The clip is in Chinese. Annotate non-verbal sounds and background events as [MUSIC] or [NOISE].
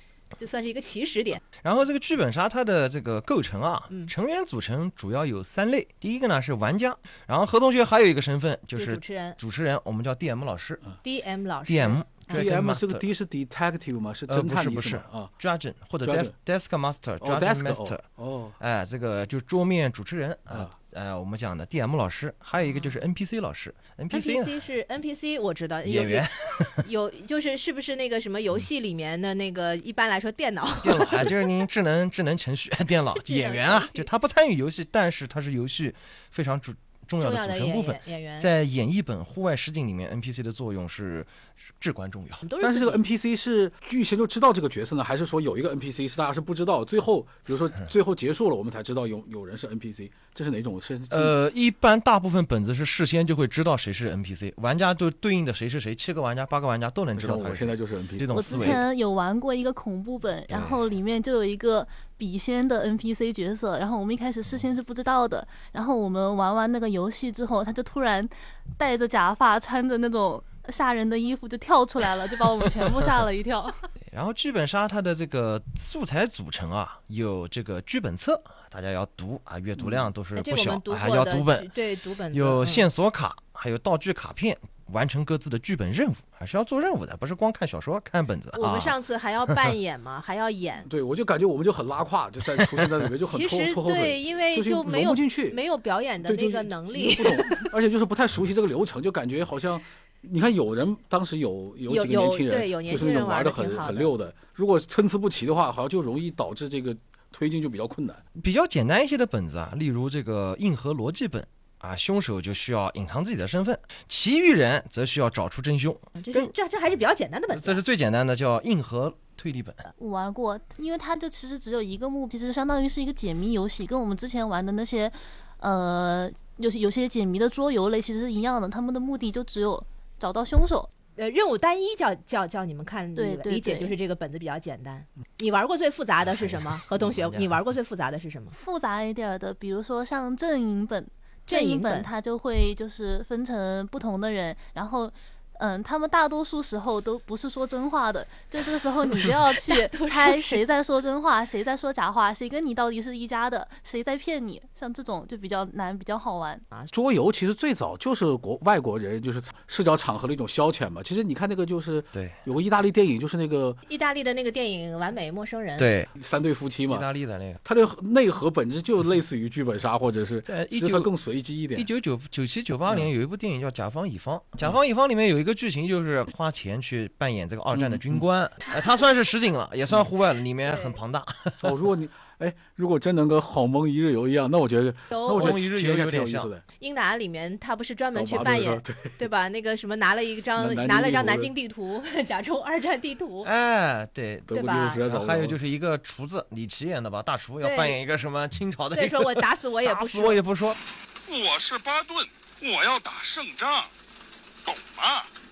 就算是一个起始点。然后这个剧本杀它的这个构成啊嗯，成员组成主要有三类，第一个呢是玩家，然后何同学还有一个身份就主嗯是持人主持人，我们叫 DM 老师 DM 老师，DM。 DM 是个 D 是 detective 吗？是呃侦不探是的意不思是吗？啊， Dragon 或者 Dragon Desk Desk Master 哦 Dragon ，desk Master，哦哦，哎，这个就是桌面主持人啊啊，呃，我们讲的 DM 老师，还有一个啊就是 NPC 老师，NPC NPC 呢是 NPC，我知道有演员，嗯有就是是不是那个什么游戏里面的那个一般来说电脑电脑啊，就是您智能智能程序电脑智能演员啊程，序就他不参与游戏，但是他是游戏非常主重要重的要组的成演部分员。演员，在演绎本户外实景里面，NPC 的作用是是至关重要。都但是这自个己 NPC 是预先就知道这个角色呢，还是说有一个 NPC 是大家是不知道？最后，比如说嗯最后结束了，我们才知道有有人是 NPC，这是哪种？是呃，一般大部分本子是事先就会知道谁是 NPC，玩家就对应的谁是谁，七个玩家、八个玩家都能你知知道道他我是现谁。在就是这 NPC，种我思之维，前有玩过一个恐怖本，然后里面就有一个笔仙的 NPC 角色，然后我们一开始事先是不知道的，然后我们玩完那个游戏之后，他就突然戴着假发，穿着那种吓人的衣服就跳出来了，就把我们全部吓了一跳。然后剧本杀它的这个素材组成啊，有这个剧本册，大家要读啊，阅读量都是哎这不个我小们读啊，过要的读本剧，对读本子有嗯线索卡，还有道具卡片，完成各自的剧本任务，还是要做任务的，不是光看小说、看本子啊。我们上次还要扮演嘛，还 [LAUGHS] 要演，对我就感觉我们就很拉胯，就在出现在里面就很其拖实拖后对，腿，因为是就没融有不进去，没有表演的对那就个一能一力个，不懂，而且就是不太熟悉这个流程，就感觉好像。你看，有人当时有有有几个有年轻人，对有年就是轻那人种玩玩得得很挺好很的溜的。如果参差不齐的话，好像就容易导致这个推进就比较困难。比较简单一些的本子啊，例如这个硬核逻辑本啊，凶手就需要隐藏自己的身份，其余人则需要找出真凶。这是跟这这还是比较简单的本子这啊，是最简单的，叫硬核推理本。 [LAUGHS] 我玩过，因为它就其实只有一个目，其实相当于是一个解谜游戏，跟我们之前玩的那些，呃，有些有些解谜的桌游类其实是一样的，他们的目的就只有找到凶手。呃，任务单一叫叫叫你们看对理对理解对就是这个本子比较简单。嗯你玩过最复杂的是哎什么？何同学，你玩过最复杂的是什么？复杂一点儿的，比如说像阵营本，阵阵营营本本它就会就是分成不同的人，然后嗯，他们大多数时候都不是说真话的，就这个时候你就要去猜谁在说真话，谁在说假话，谁跟你到底是一家的，谁在骗你，像这种就比较难，比较好玩。啊桌游其实最早就是国外国人就是社交场合的一种消遣嘛。其实你看那个就是对有个意大利电影，就是那个意大利的那个电影《完美陌生人》，对，三对夫妻意嘛，大利的那个。它的内核本质就类似于剧本杀，或者是在只是它19更随机一点一。九九九七九八嗯年有一部电影叫《甲方乙方》，《甲方乙方》里面有一个剧情就是花钱去扮演这个二战嗯的军官，呃，他算是实景了，也算户外了，里面很庞大。哦，如果你哎，如果真能跟《好梦一日游》一样，那我觉得那都我觉得好梦一日体验游一下有挺有意点思像的。英达里面他不是专门搞去麻扮醉的时候 [LAUGHS] 演 [LAUGHS] 对对吧？那个什么拿了一张南南京拿了地一张图南的京地图， [LAUGHS] 假装二战地图，哎，对。呃德对国就是吧实在找不还有着就是一个厨子，李琦演的吧，大厨要对扮演一个什么清朝的所一以说个，我打死我也打不死我说。也不说。我是巴顿，我要打胜仗，懂吗？